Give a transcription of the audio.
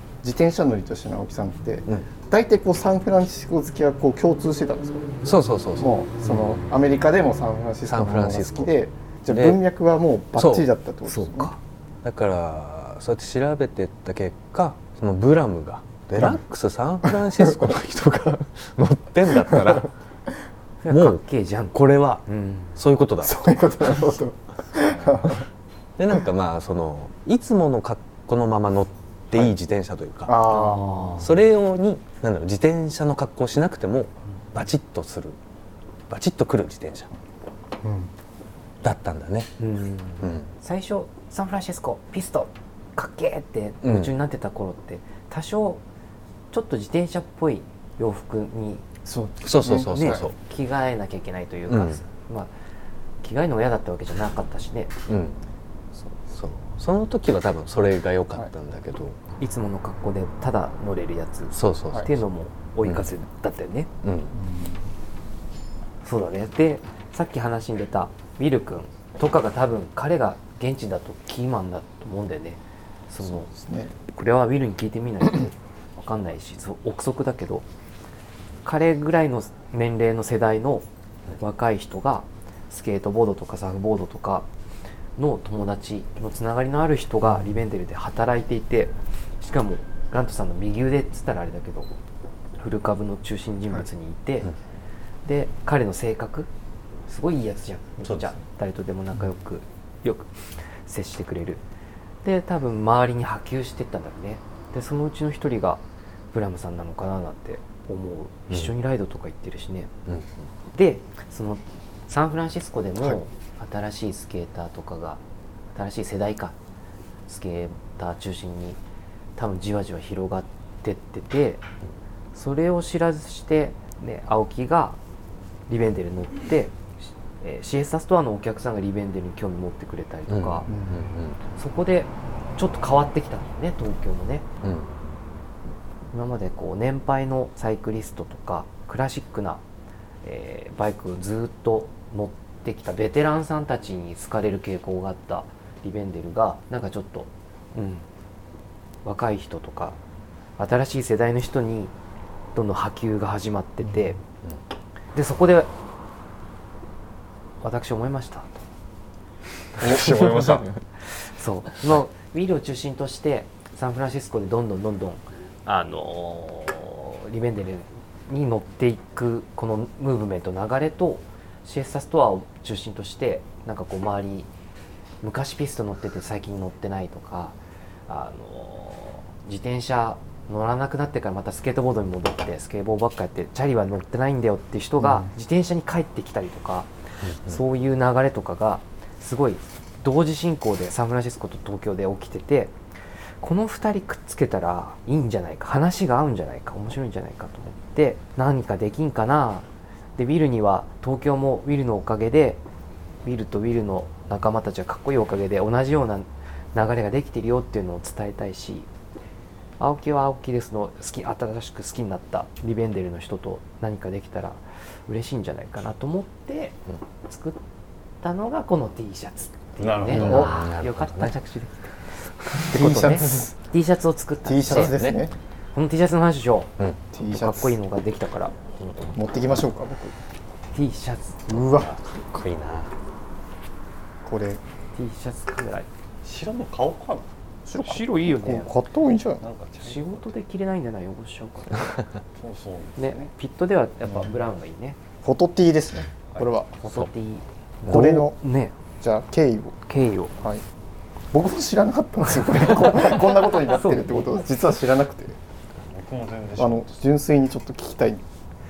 自転車乗りとしての青木さんって、うん大体こうサンフランシスコ好きはこう共通してたんですよそうそうそうそうもうそのアメリカでもサンフランシスコのものがサンフランシス好コきでじゃあで文脈はもうバッチリだったってことですねだからそうやって調べてった結果そのブラムがデラックスサンフランシスコの人が 乗ってんだったらそれはかっけえじゃんこれはそういうことだそういうことなるほどでなんかまあそのいつもの格好のまま乗っていい自転車というか、 あそれ用になんだろう自転車の格好をしなくてもバチッとするバチッとくる自転車あ、うんだったんだね、うんうん、最初サンフランシスコピストかっけえってうん夢中になってた頃って、多少ちょっと自転車っぽい洋服にそうそうそうそうそうそう、ね、着替えなきゃいけないというか、うんまあ、着替えるのが嫌だったわけじゃなかったしねうんそうそうその時は多分それが良かったんだけど、いつもの格好でただ乗れるやつっそうそうそう、ていうのも追い風だったよね、うんそうだねでさっき話に出たウィル君とかが多分彼が現地だとキーマンだと思うんだよねそのですねこれはウィルに聞いてみない とわかんないしそう憶測だけど彼ぐらいの年齢の世代の若い人がスケートボードとかサーフボードとかの友達のつながりのある人がリベンデルで働いていてしかもガントさんの右腕っつったらあれだけど古株の中心人物にいて、うんで彼の性格すごいいいやつじゃんめっちそうですゃ誰とでも仲良くよく接してくれるで多分周りに波及してったんだろうねでそのうちの一人がブラムさんなのかななんて思ううん一緒にライドとか行ってるしね、うんでそのサンフランシスコではいも新しいスケーターとかが新しい世代かスケーター中心に多分じわじわ広がってっててそれを知らずして、ね、青木がリベンデルに乗って、えーシエスタストアのお客さんがリベンデルに興味持ってくれたりとか、そこでちょっと変わってきたんだよね東京もねうんうん今までこう年配のサイクリストとかクラシックな、えーバイクをずっと乗ってきたベテランさんたちに好かれる傾向があったリベンデルがなんかちょっと、うん、若い人とか新しい世代の人にどんどん波及が始まってて、でそこで私思いました私思いましたそうそのウィルを中心としてサンフランシスコでどんどんどんどんあのーリベンデルに乗っていくこのムーブメント流れとシエスタストアを中心としてなんかこう周り昔ピスト乗ってて最近乗ってないとか、あのー自転車乗らなくなってからまたスケートボードに戻ってスケボーばっかやってチャリは乗ってないんだよって人が自転車に帰ってきたりとか、そういう流れとかがすごい同時進行でサンフランシスコと東京で起きててこの2人くっつけたらいいんじゃないか話が合うんじゃないか面白いんじゃないかと思って何かできんかなでウィルには東京もウィルのおかげでウィルとウィルの仲間たちはかっこいいおかげで同じような流れができてるよっていうのを伝えたいし青木は青木でその好き新しく好きになったリベンデルの人と何かできたら嬉しいんじゃないかなと思って作ったのがこの T シャツっていうなるねほどおなるほどねよかった着手できて T シャってことねツ T シャツを作ったん T シャねツですねこの T シャツの話しようん T うシかャっこいいツのができたから持ってきましょうか T シャツ僕うわかっこいいなこれ T シャツくらい白の顔か白いいよねこう買った方がいいんじゃないななんか茶仕色事で着れないんじゃない汚しちゃうからそうそうねピットではやっぱブラウンがいいねフォト T ですねこれはホソティこれのねじゃあ経緯を経緯をはい僕も知らなかったんですよこれここんなことになってるってことを実は知らなくて僕も全然知らあないの純粋にちょっと聞きたい